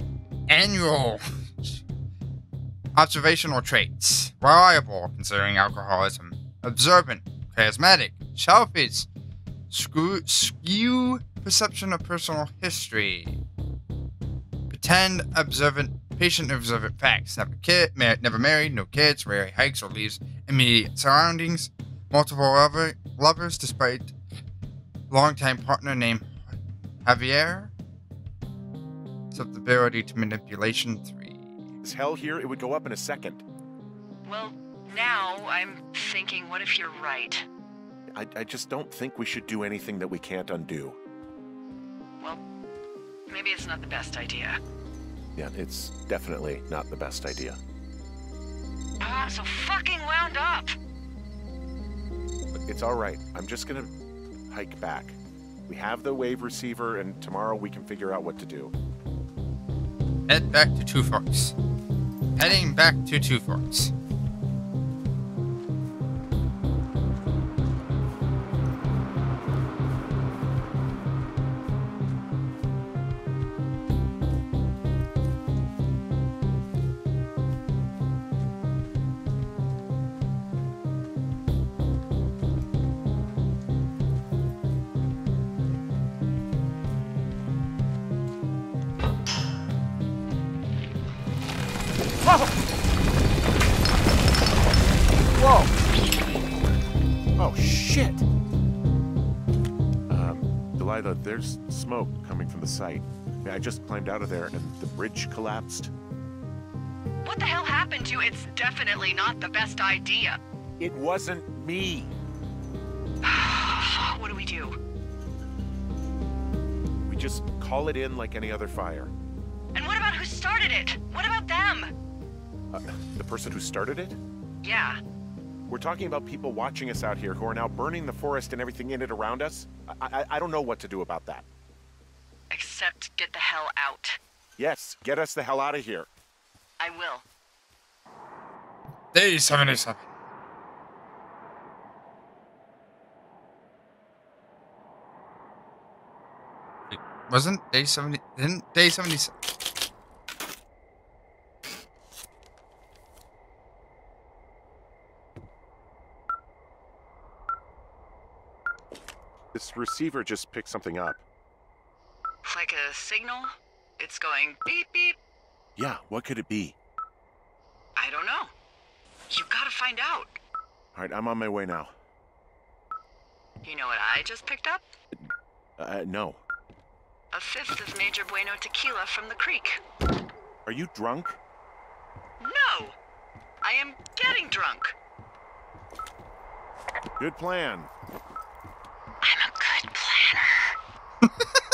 Annual observational traits. Reliable, considering alcoholism. Observant, charismatic, selfish, skew perception of personal history. Pretend observant, patient observant facts. Never kid, ma- never married, no kids, rarely hikes or leaves immediate surroundings. Multiple lover, lovers, despite longtime partner named Javier. Susceptibility to manipulation three. Is hell here? It would go up in a second. Well, now I'm thinking, what if you're right? I, I just don't think we should do anything that we can't undo. Well, maybe it's not the best idea. Yeah, it's definitely not the best idea. Ah, I'm so fucking wound up. It's all right. I'm just gonna hike back. We have the wave receiver, and tomorrow we can figure out what to do. Head back to Two Forks. Heading back to Two Forks. Delilah, there's smoke coming from the site. I just climbed out of there, and the bridge collapsed. What the hell happened to you? It's definitely not the best idea. It wasn't me. what do we do? We just call it in like any other fire. And what about who started it? What about them? Uh, the person who started it? Yeah. We're talking about people watching us out here who are now burning the forest and everything in it around us. I, I, I don't know what to do about that. Except get the hell out. Yes, get us the hell out of here. I will. Day 77. Wait, Wasn't day 70? Didn't day 70? This receiver just picked something up. Like a signal? It's going beep beep. Yeah, what could it be? I don't know. You gotta find out. All right, I'm on my way now. You know what I just picked up? Uh, no. A fifth of Major Bueno tequila from the creek. Are you drunk? No! I am getting drunk. Good plan. I'm a good planner.